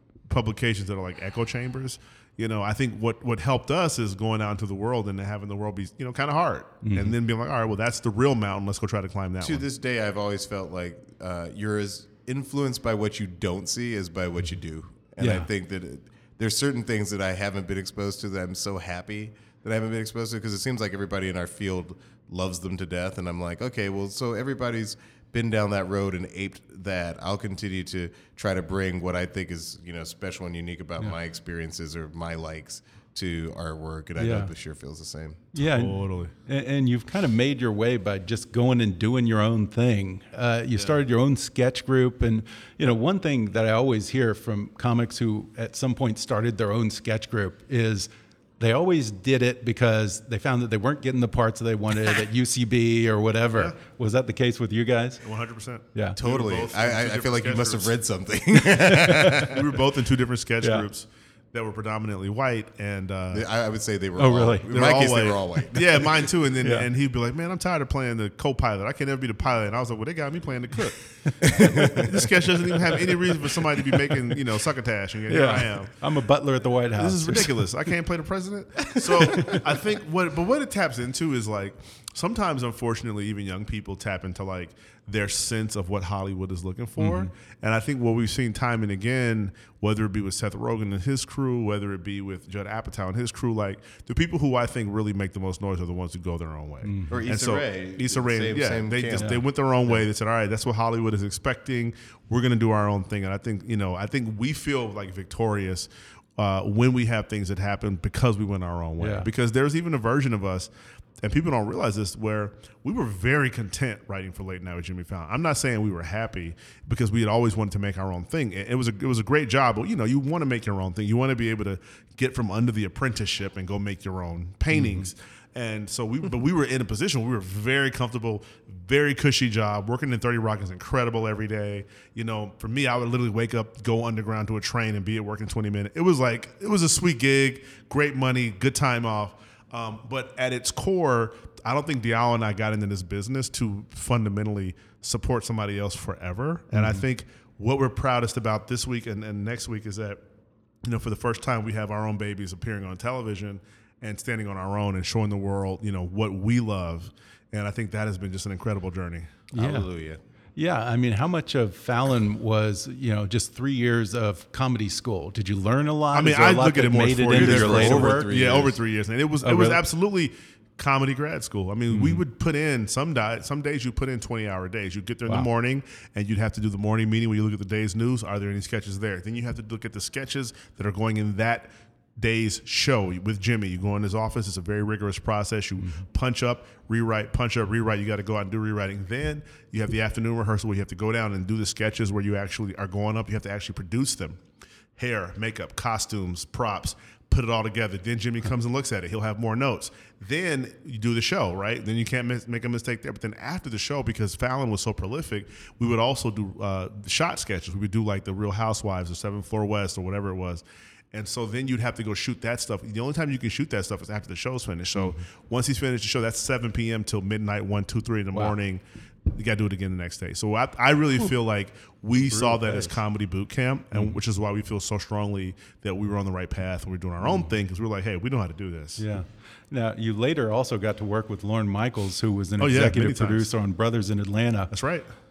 publications that are like echo chambers. You know, I think what what helped us is going out into the world and having the world be, you know, kind of hard, and then being like, all right, well, that's the real mountain. Let's go try to climb that to one. this day, I've always felt like uh, you're as influenced by what you don't see as by what you do. And I think that it, there's certain things that I haven't been exposed to that I'm so happy that I haven't been exposed to because it seems like everybody in our field loves them to death. And I'm like, okay, well, so everybody's been down that road and aped that. I'll continue to try to bring what I think is you know special and unique about my experiences or my likes to our work. And I Yeah. know Bashir feels the same. Yeah, Totally. And, and you've kind of made your way by just going and doing your own thing. Uh, you started your own sketch group, and you know one thing that I always hear from comics who at some point started their own sketch group is they always did it because they found that they weren't getting the parts that they wanted at UCB or whatever. Was that the case with you guys? One hundred percent. Yeah. Totally. both in I, I, I feel like you sketch must have read something. we were both in two different sketch Yeah. groups that were predominantly white, and uh, I, I would say they were. Oh, all, really? In my case, all they were all white. Yeah, mine too. And then Yeah. and he'd be like, "Man, I'm tired of playing the co-pilot. I can't ever be the pilot." And I was like, "Well, they got me playing the cook. this sketch doesn't even have any reason for somebody to be making you know succotash, and here I am." I'm a butler at the White House. This is ridiculous. I can't play the president. So I think what, but what it taps into is like sometimes, unfortunately, even young people tap into like their sense of what Hollywood is looking for. And I think what we've seen time and again, whether it be with Seth Rogen and his crew, whether it be with Judd Apatow and his crew, like the people who I think really make the most noise are the ones who go their own way. Or And Issa so- Rae. Issa Rae, Same- yeah, same they camp. just they went their own way. They said, "All right, that's what Hollywood is expecting. We're going to do our own thing." And I think you know, I think we feel like victorious uh, when we have things that happen because we went our own way. Yeah. Because there's even a version of us, and people don't realize this, where we were very content writing for Late Night with Jimmy Fallon. I'm not saying we were happy because we had always wanted to make our own thing. It it was a, it was a great job, but you know, you want to make your own thing. You want to be able to get from under the apprenticeship and go make your own paintings. Mm-hmm. And so we, but we were in a position where we were very comfortable, very cushy job. Working in 30 Rock is incredible every day. You know, for me, I would literally wake up, go underground to a train, and be at work in 20 minutes. It was like, it was a sweet gig, great money, good time off. Um, but at its core, I don't think Diallo and I got into this business to fundamentally support somebody else forever. And I think what we're proudest about this week and, and next week is that you know, for the first time, we have our own babies appearing on television and standing on our own and showing the world, you know, what we love. And I think that has been just an incredible journey. Hallelujah. Yeah, I mean, how much of Fallon was you know just three years of comedy school? Did you learn a lot? I mean, I there a I lot look at it more made as it four years. your later over three yeah, years. over three years, and it was Oh, it was really? absolutely comedy grad school. I mean, Mm-hmm. we would put in some di- some days you put in twenty hour days. You get there in Wow. the morning, and you'd have to do the morning meeting where you look at the day's news. Are there any sketches there? Then you have to look at the sketches that are going in that day's show with Jimmy. You go in his office. It's a very rigorous process. You Mm-hmm. punch up, rewrite, punch up, rewrite. You got to go out and do rewriting. Then you have the afternoon rehearsal where you have to go down and do the sketches where you actually are going up. You have to actually produce them. Hair, makeup, costumes, props. Put it all together. Then Jimmy comes and looks at it. He'll have more notes. Then you do the show, right? Then you can't make a mistake there. But then after the show, because Fallon was so prolific, we would also do uh, shot sketches. We would do like the Real Housewives or Seventh Floor West or whatever it was. And so then you'd have to go shoot that stuff. The only time you can shoot that stuff is after the show's finished. So mm-hmm. once he's finished the show, that's 7 p.m. till midnight, 1, 2, 3 in the morning. You got to do it again the next day. So I, I really feel like we saw that as comedy boot camp, and mm-hmm. which is why we feel so strongly that we were on the right path and we're doing our own mm-hmm. thing because we're like, hey, we know how to do this. Yeah. Now, you later also got to work with Lorne Michaels, who was an Oh, yeah, executive times. producer on Brothers in Atlanta. That's right.